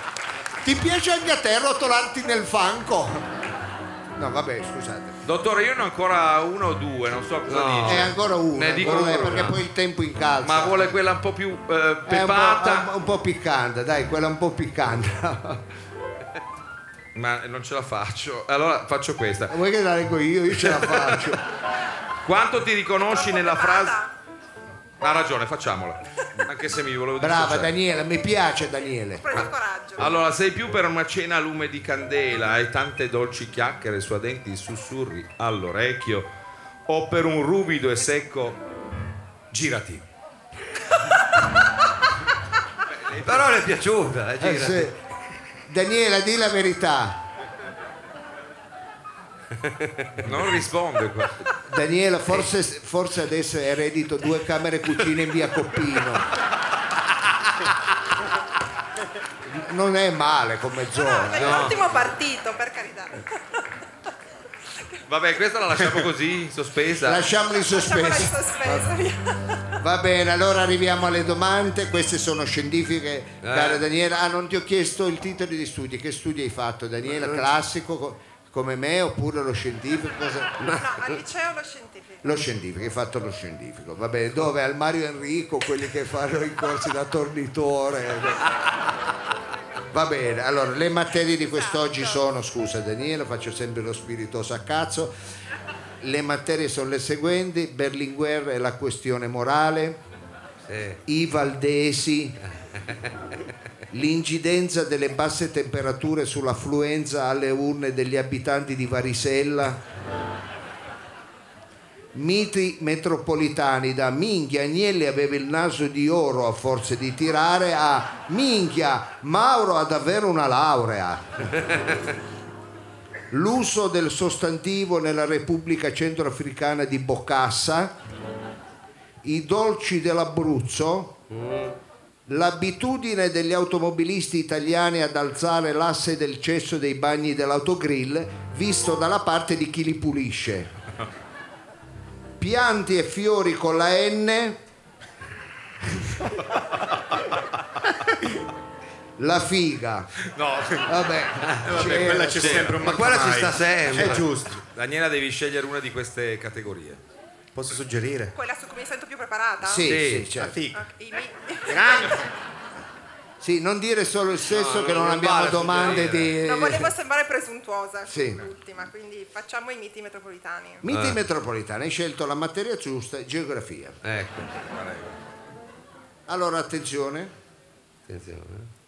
Ti piace anche a te rotolarti nel fanco? No, vabbè, scusate. Dottore, io ne ho ancora uno o due, non so cosa È dice. ancora uno, Ne dico ancora uno, perché poi il tempo incalza. Ma vuole quella un po' più eh, È un po', pepata? un, un po' piccante, dai, quella un po' piccante. Ma non ce la faccio. Allora faccio questa. Vuoi che la leggo io? Io ce la faccio. Quanto ti riconosci nella frase? Ha ragione, facciamola. Anche se mi volevo Brava dissociare. Daniela, mi piace Daniele. Preso coraggio. Allora, sei più per una cena a lume di candela e tante dolci chiacchiere su denti sussurri all'orecchio o per un ruvido e secco girati. Però le è piaciuta, eh, Eh, gira. sì. Daniela, di la verità. Non risponde qua. Daniela, forse, forse adesso è reddito due camere cucine in via Coppino. Non è male come zona. È un ottimo partito, per carità. Vabbè, questa la lasciamo così, sospesa. Lasciamoli in Lasciamola in via. Va bene, allora arriviamo alle domande. Queste sono scientifiche, cara Daniela. Ah, non ti ho chiesto il titolo di studi. Che studi hai fatto, Daniela? Classico co- come me oppure lo scientifico? Cosa- No, al liceo lo scientifico. Lo scientifico, hai fatto lo scientifico. Va bene, dove? Al Mario Enrico, quelli che fanno i corsi da tornitore. Va bene, allora le materie di quest'oggi sono, scusa Daniela, faccio sempre lo spiritoso a cazzo. Le materie sono le seguenti: Berlinguer e la questione morale, i valdesi, l'incidenza delle basse temperature sull'affluenza alle urne degli abitanti di Varisella, miti metropolitani da minchia Agnelli aveva il naso di oro a forza di tirare a minchia Mauro ha davvero una laurea. L'uso del sostantivo nella Repubblica Centroafricana di Bocassa i dolci dell'Abruzzo l'abitudine degli automobilisti italiani ad alzare l'asse del cesso dei bagni dell'autogrill visto dalla parte di chi li pulisce pianti e fiori con la N, la figa. No, Vabbè, c'era- quella c'è sempre un Ma quella ci sta sempre. È giusto. Daniela devi scegliere una di queste categorie. Posso suggerire? Quella su cui mi sento più preparata? Sì, Sì, sì, La certo. figa. I mi- Sì, non dire solo il sesso No, che non non abbiamo domande di... Non volevo sembrare presuntuosa Sì. l'ultima, quindi facciamo i miti metropolitani. Miti metropolitani, hai scelto la materia giusta, geografia. Ecco, Allora, attenzione, attenzione.